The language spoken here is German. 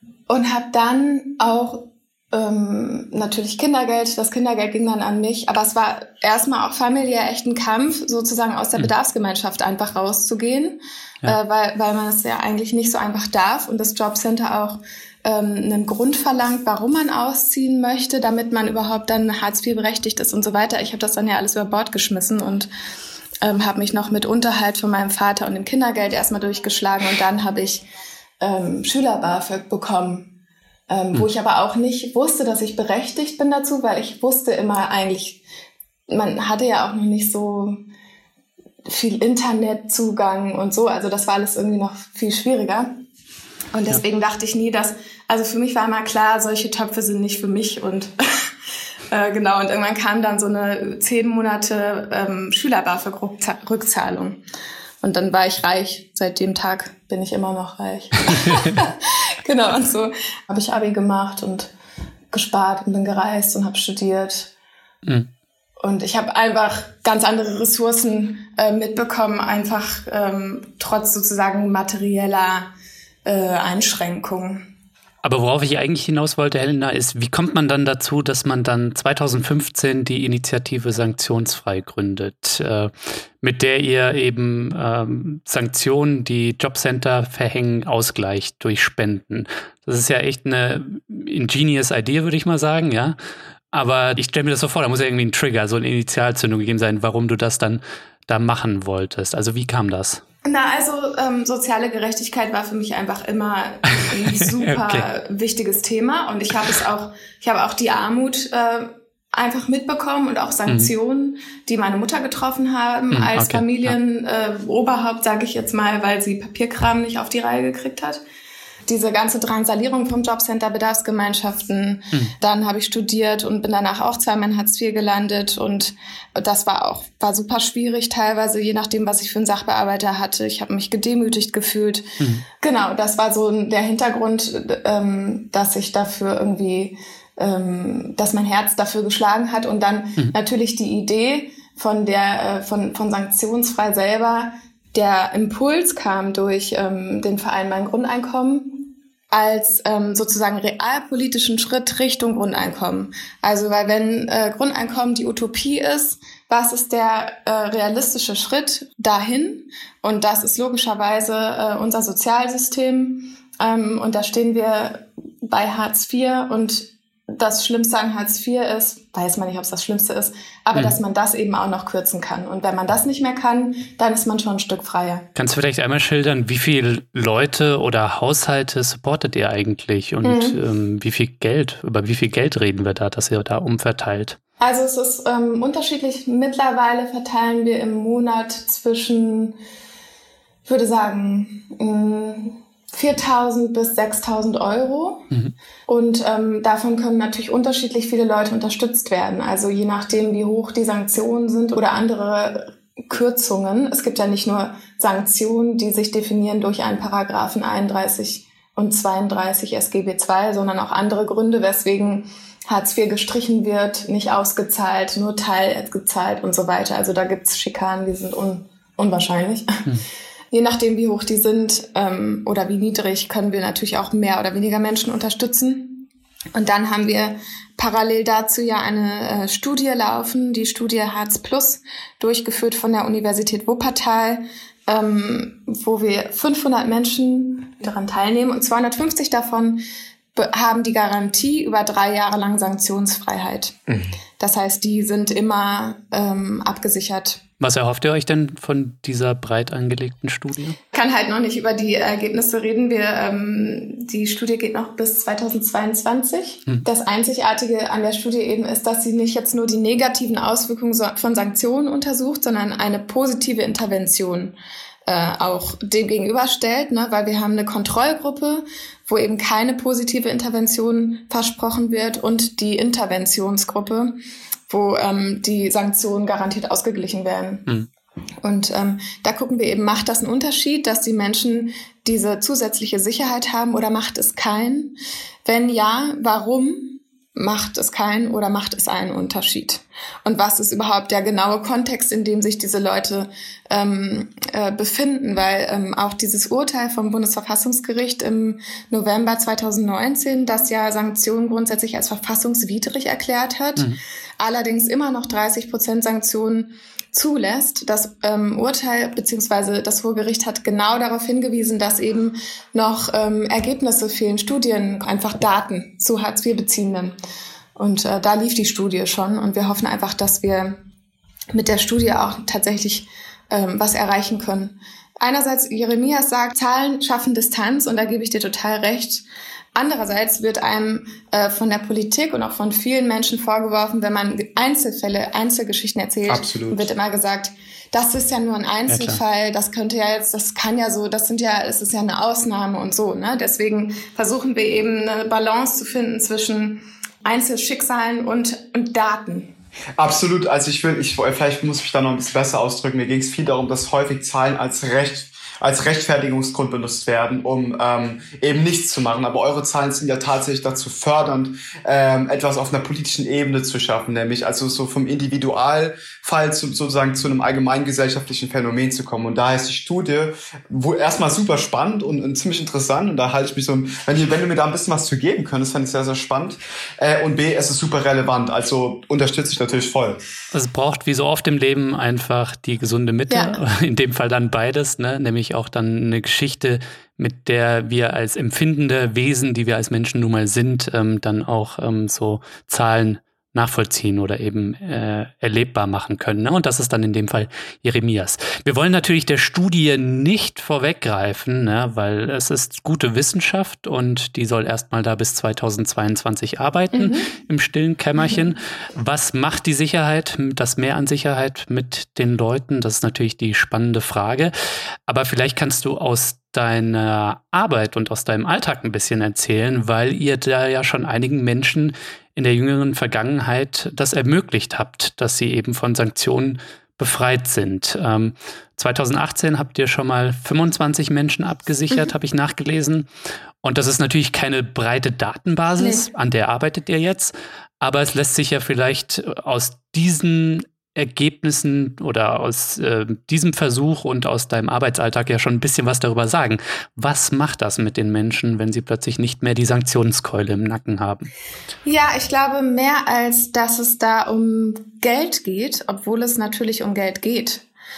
und habe dann auch ähm, natürlich Kindergeld. Das Kindergeld ging dann an mich, aber es war erstmal auch familiär echt ein Kampf, sozusagen aus der mhm. Bedarfsgemeinschaft einfach rauszugehen, ja. äh, weil, weil man es ja eigentlich nicht so einfach darf und das Jobcenter auch ähm, einen Grund verlangt, warum man ausziehen möchte, damit man überhaupt dann Hartz IV berechtigt ist und so weiter. Ich habe das dann ja alles über Bord geschmissen und ähm, habe mich noch mit Unterhalt von meinem Vater und dem Kindergeld erstmal durchgeschlagen und dann habe ich ähm, Schüler-BAföG bekommen, ähm, mhm. wo ich aber auch nicht wusste, dass ich berechtigt bin dazu, weil ich wusste immer eigentlich, man hatte ja auch noch nicht so viel Internetzugang und so, also das war alles irgendwie noch viel schwieriger. Und deswegen ja. dachte ich nie, dass, also für mich war immer klar, solche Töpfe sind nicht für mich und äh, genau, und irgendwann kam dann so eine zehn Monate ähm, Schüler-BAföG-Rückzahlung. Und dann war ich reich. Seit dem Tag bin ich immer noch reich. genau, und so habe ich Abi gemacht und gespart und bin gereist und habe studiert. Mhm. Und ich habe einfach ganz andere Ressourcen äh, mitbekommen, einfach ähm, trotz sozusagen materieller äh, Einschränkungen. Aber worauf ich eigentlich hinaus wollte, Helena, ist, wie kommt man dann dazu, dass man dann 2015 die Initiative Sanktionsfrei gründet, äh, mit der ihr eben ähm, Sanktionen, die Jobcenter verhängen, ausgleicht durch Spenden? Das ist ja echt eine ingenious Idee, würde ich mal sagen, ja. Aber ich stelle mir das so vor, da muss ja irgendwie ein Trigger, so eine Initialzündung gegeben sein, warum du das dann da machen wolltest. Also wie kam das? Na, also ähm, soziale Gerechtigkeit war für mich einfach immer ein super okay. wichtiges Thema und ich habe es auch, ich habe auch die Armut äh, einfach mitbekommen und auch Sanktionen, mhm. die meine Mutter getroffen haben mhm, als okay. Familienoberhaupt, ja. äh, sage ich jetzt mal, weil sie Papierkram nicht auf die Reihe gekriegt hat diese ganze Drangsalierung vom Jobcenter, Bedarfsgemeinschaften. Mhm. Dann habe ich studiert und bin danach auch zweimal in Hartz IV gelandet und das war auch war super schwierig teilweise, je nachdem, was ich für einen Sachbearbeiter hatte. Ich habe mich gedemütigt gefühlt. Mhm. Genau, das war so der Hintergrund, ähm, dass ich dafür irgendwie, ähm, dass mein Herz dafür geschlagen hat und dann mhm. natürlich die Idee von der äh, von von sanktionsfrei selber der Impuls kam durch ähm, den Verein Mein Grundeinkommen als ähm, sozusagen realpolitischen Schritt Richtung Grundeinkommen. Also weil wenn äh, Grundeinkommen die Utopie ist, was ist der äh, realistische Schritt dahin? Und das ist logischerweise äh, unser Sozialsystem. Ähm, und da stehen wir bei Hartz IV und das Schlimmste an Hartz IV ist, weiß man nicht, ob es das Schlimmste ist, aber mhm. dass man das eben auch noch kürzen kann. Und wenn man das nicht mehr kann, dann ist man schon ein Stück freier. Kannst du vielleicht einmal schildern, wie viele Leute oder Haushalte supportet ihr eigentlich und mhm. ähm, wie viel Geld, über wie viel Geld reden wir da, dass ihr da umverteilt? Also es ist ähm, unterschiedlich. Mittlerweile verteilen wir im Monat zwischen, ich würde sagen, mh, 4.000 bis 6.000 Euro. Mhm. Und ähm, davon können natürlich unterschiedlich viele Leute unterstützt werden. Also je nachdem, wie hoch die Sanktionen sind oder andere Kürzungen. Es gibt ja nicht nur Sanktionen, die sich definieren durch einen Paragraphen 31 und 32 SGB II, sondern auch andere Gründe, weswegen Hartz IV gestrichen wird, nicht ausgezahlt, nur teilgezahlt und so weiter. Also da gibt's Schikanen, die sind un unwahrscheinlich. Mhm. Je nachdem, wie hoch die sind ähm, oder wie niedrig, können wir natürlich auch mehr oder weniger Menschen unterstützen. Und dann haben wir parallel dazu ja eine äh, Studie laufen, die Studie Hartz Plus, durchgeführt von der Universität Wuppertal, ähm, wo wir 500 Menschen daran teilnehmen und 250 davon haben die Garantie über drei Jahre lang Sanktionsfreiheit. Mhm. Das heißt, die sind immer ähm, abgesichert. Was erhofft ihr euch denn von dieser breit angelegten Studie? Ich kann halt noch nicht über die Ergebnisse reden. Wir, ähm, die Studie geht noch bis 2022. Hm. Das Einzigartige an der Studie eben ist, dass sie nicht jetzt nur die negativen Auswirkungen von Sanktionen untersucht, sondern eine positive Intervention äh, auch dem gegenüberstellt, ne? weil wir haben eine Kontrollgruppe, wo eben keine positive Intervention versprochen wird und die Interventionsgruppe, wo ähm, die Sanktionen garantiert ausgeglichen werden. Mhm. Und ähm, da gucken wir eben, macht das einen Unterschied, dass die Menschen diese zusätzliche Sicherheit haben oder macht es keinen? Wenn ja, warum? Macht es keinen oder macht es einen Unterschied? Und was ist überhaupt der genaue Kontext, in dem sich diese Leute ähm, äh, befinden? Weil ähm, auch dieses Urteil vom Bundesverfassungsgericht im November 2019, das ja Sanktionen grundsätzlich als verfassungswidrig erklärt hat, mhm. allerdings immer noch 30 Prozent Sanktionen zulässt. Das ähm, Urteil beziehungsweise das Hohe Gericht hat genau darauf hingewiesen, dass eben noch ähm, Ergebnisse fehlen, Studien, einfach Daten zu Hartz-IV-Beziehenden. Und äh, da lief die Studie schon und wir hoffen einfach, dass wir mit der Studie auch tatsächlich ähm, was erreichen können. Einerseits, Jeremias sagt, Zahlen schaffen Distanz und da gebe ich dir total recht. Andererseits wird einem äh, von der Politik und auch von vielen Menschen vorgeworfen, wenn man Einzelfälle, Einzelgeschichten erzählt, Absolut. wird immer gesagt, das ist ja nur ein Einzelfall, ja, das könnte ja jetzt, das kann ja so, das sind ja, es ist ja eine Ausnahme und so. Ne? Deswegen versuchen wir eben eine Balance zu finden zwischen Einzelschicksalen und, und Daten. Absolut. Also ich will, ich vielleicht muss ich da noch ein bisschen besser ausdrücken. Mir ging es viel darum, dass häufig Zahlen als Recht als Rechtfertigungsgrund benutzt werden, um ähm, eben nichts zu machen. Aber eure Zahlen sind ja tatsächlich dazu fördernd, ähm, etwas auf einer politischen Ebene zu schaffen, nämlich also so vom Individualfall zu, sozusagen zu einem allgemeingesellschaftlichen Phänomen zu kommen. Und da ist die Studie wo erstmal super spannend und, und ziemlich interessant. Und da halte ich mich so, wenn, die, wenn du mir da ein bisschen was zu geben könntest, fände ich sehr, sehr spannend. Äh, und B, es ist super relevant. Also unterstütze ich natürlich voll. Es braucht wie so oft im Leben einfach die gesunde Mitte. Ja. In dem Fall dann beides, ne? nämlich auch dann eine Geschichte, mit der wir als empfindende Wesen, die wir als Menschen nun mal sind, ähm, dann auch ähm, so Zahlen nachvollziehen oder eben äh, erlebbar machen können. Ne? Und das ist dann in dem Fall Jeremias. Wir wollen natürlich der Studie nicht vorweggreifen, ne? weil es ist gute Wissenschaft und die soll erstmal da bis 2022 arbeiten mhm. im stillen Kämmerchen. Mhm. Was macht die Sicherheit, das Mehr an Sicherheit mit den Leuten? Das ist natürlich die spannende Frage. Aber vielleicht kannst du aus deiner Arbeit und aus deinem Alltag ein bisschen erzählen, weil ihr da ja schon einigen Menschen in der jüngeren Vergangenheit das ermöglicht habt, dass sie eben von Sanktionen befreit sind. Ähm, 2018 habt ihr schon mal 25 Menschen abgesichert, mhm. habe ich nachgelesen. Und das ist natürlich keine breite Datenbasis, nee. an der arbeitet ihr jetzt. Aber es lässt sich ja vielleicht aus diesen Ergebnissen oder aus äh, diesem Versuch und aus deinem Arbeitsalltag ja schon ein bisschen was darüber sagen. Was macht das mit den Menschen, wenn sie plötzlich nicht mehr die Sanktionskeule im Nacken haben? Ja, ich glaube mehr als, dass es da um Geld geht, obwohl es natürlich um Geld geht.